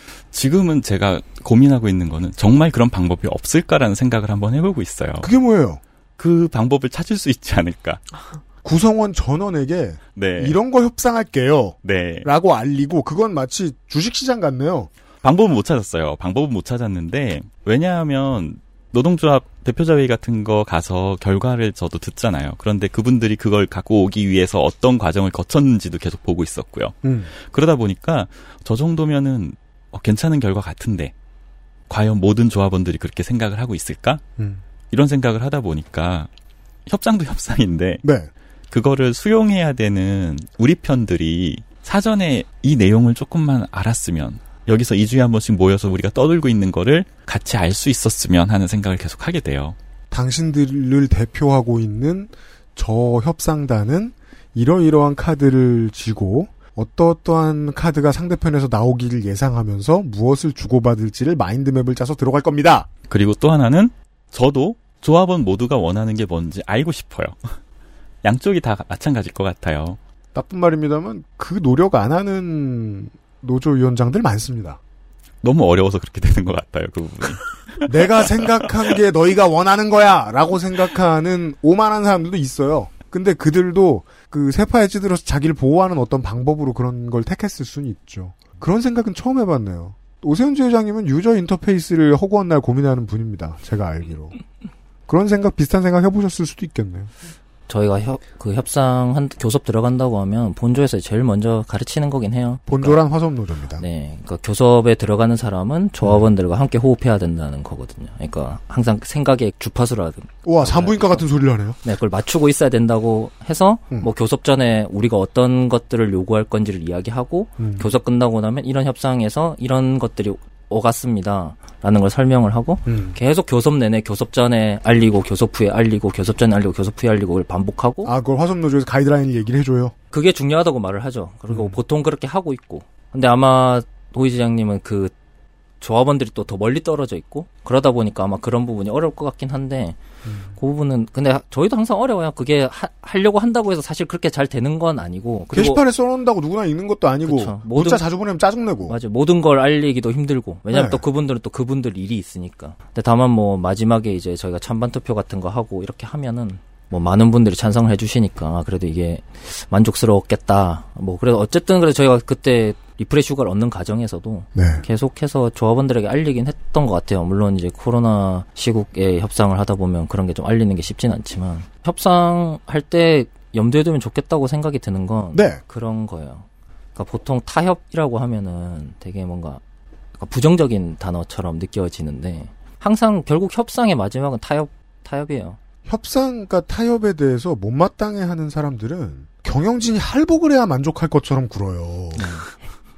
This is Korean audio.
지금은 제가 고민하고 있는 거는 정말 그런 방법이 없을까라는 생각을 한번 해보고 있어요. 그게 뭐예요? 그 방법을 찾을 수 있지 않을까. 구성원 전원에게 네. 이런 거 협상할게요. 네. 라고 알리고 그건 마치 주식시장 같네요. 방법은 못 찾았어요. 방법은 못 찾았는데 왜냐하면 노동조합 대표자 회의 같은 거 가서 결과를 저도 듣잖아요. 그런데 그분들이 그걸 갖고 오기 위해서 어떤 과정을 거쳤는지도 계속 보고 있었고요. 음. 그러다 보니까 저 정도면은 어, 괜찮은 결과 같은데 과연 모든 조합원들이 그렇게 생각을 하고 있을까? 음. 이런 생각을 하다 보니까 협상도 협상인데 네. 그거를 수용해야 되는 우리 편들이 사전에 이 내용을 조금만 알았으면 여기서 2주에 한 번씩 모여서 우리가 떠들고 있는 거를 같이 알 수 있었으면 하는 생각을 계속 하게 돼요. 당신들을 대표하고 있는 저 협상단은 이러이러한 카드를 쥐고 어떠어떠한 카드가 상대편에서 나오기를 예상하면서 무엇을 주고받을지를 마인드맵을 짜서 들어갈 겁니다. 그리고 또 하나는 저도 조합원 모두가 원하는 게 뭔지 알고 싶어요. 양쪽이 다 마찬가지일 것 같아요. 나쁜 말입니다만 그 노력 안 하는 노조위원장들 많습니다. 너무 어려워서 그렇게 되는 것 같아요, 그 부분이. 내가 생각한 게 너희가 원하는 거야! 라고 생각하는 오만한 사람들도 있어요. 근데 그들도 그 세파에 찌들어서 자기를 보호하는 어떤 방법으로 그런 걸 택했을 수는 있죠. 그런 생각은 처음 해봤네요. 오세훈 지회장님은 유저 인터페이스를 허구한 날 고민하는 분입니다. 제가 알기로. 그런 생각, 비슷한 생각 해보셨을 수도 있겠네요. 저희가 협, 그 협상 한 교섭 들어간다고 하면 본조에서 제일 먼저 가르치는 거긴 해요. 본조란 화성노조입니다. 네, 그러니까 교섭에 들어가는 사람은 조합원들과 함께 호흡해야 된다는 거거든요. 그러니까 항상 생각의 주파수라든 우와, 산부인과 같은 소리를 하네요. 네, 그걸 맞추고 있어야 된다고 해서 음. 뭐 교섭 전에 우리가 어떤 것들을 요구할 건지를 이야기하고 음. 교섭 끝나고 나면 이런 협상에서 이런 것들이 오갔습니다 라는 걸 설명을 하고 음. 계속 교섭 내내 교섭 전에 알리고 교섭 후에 알리고 교섭 전에 알리고 교섭 후에 알리고 를 반복하고 아, 그걸 화성 노조에서 가이드라인을 얘기를 해줘요. 그게 중요하다고 말을 하죠. 그리고 음. 보통 그렇게 하고 있고. 근데 아마 도의지장님은 그 조합원들이 또 더 멀리 떨어져 있고 그러다 보니까 아마 그런 부분이 어려울 것 같긴 한데 음. 그 부분은 근데 저희도 항상 어려워요. 그게 하, 하려고 한다고 해서 사실 그렇게 잘 되는 건 아니고 게시판에 써놓는다고 누구나 읽는 것도 아니고 그쵸. 문자 모든- 자주 보내면 짜증내고 맞아요. 모든 걸 알리기도 힘들고. 왜냐면 네. 또 그분들은 또 그분들 일이 있으니까. 근데 다만 뭐 마지막에 이제 저희가 찬반 투표 같은 거 하고 이렇게 하면은 뭐 많은 분들이 찬성을 해주시니까 그래도 이게 만족스러웠겠다. 뭐 그래도 어쨌든 그래서 저희가 그때 리프레시 휴가를 얻는 과정에서도 네. 계속해서 조합원들에게 알리긴 했던 것 같아요. 물론 이제 코로나 시국에 협상을 하다 보면 그런 게 좀 알리는 게 쉽진 않지만 협상할 때 염두에 두면 좋겠다고 생각이 드는 건 네. 그런 거예요. 그러니까 보통 타협이라고 하면은 되게 뭔가 부정적인 단어처럼 느껴지는데 항상 결국 협상의 마지막은 타협 타협이에요. 협상과 타협에 대해서 못마땅해 하는 사람들은 경영진이 할복을 해야 만족할 것처럼 굴어요.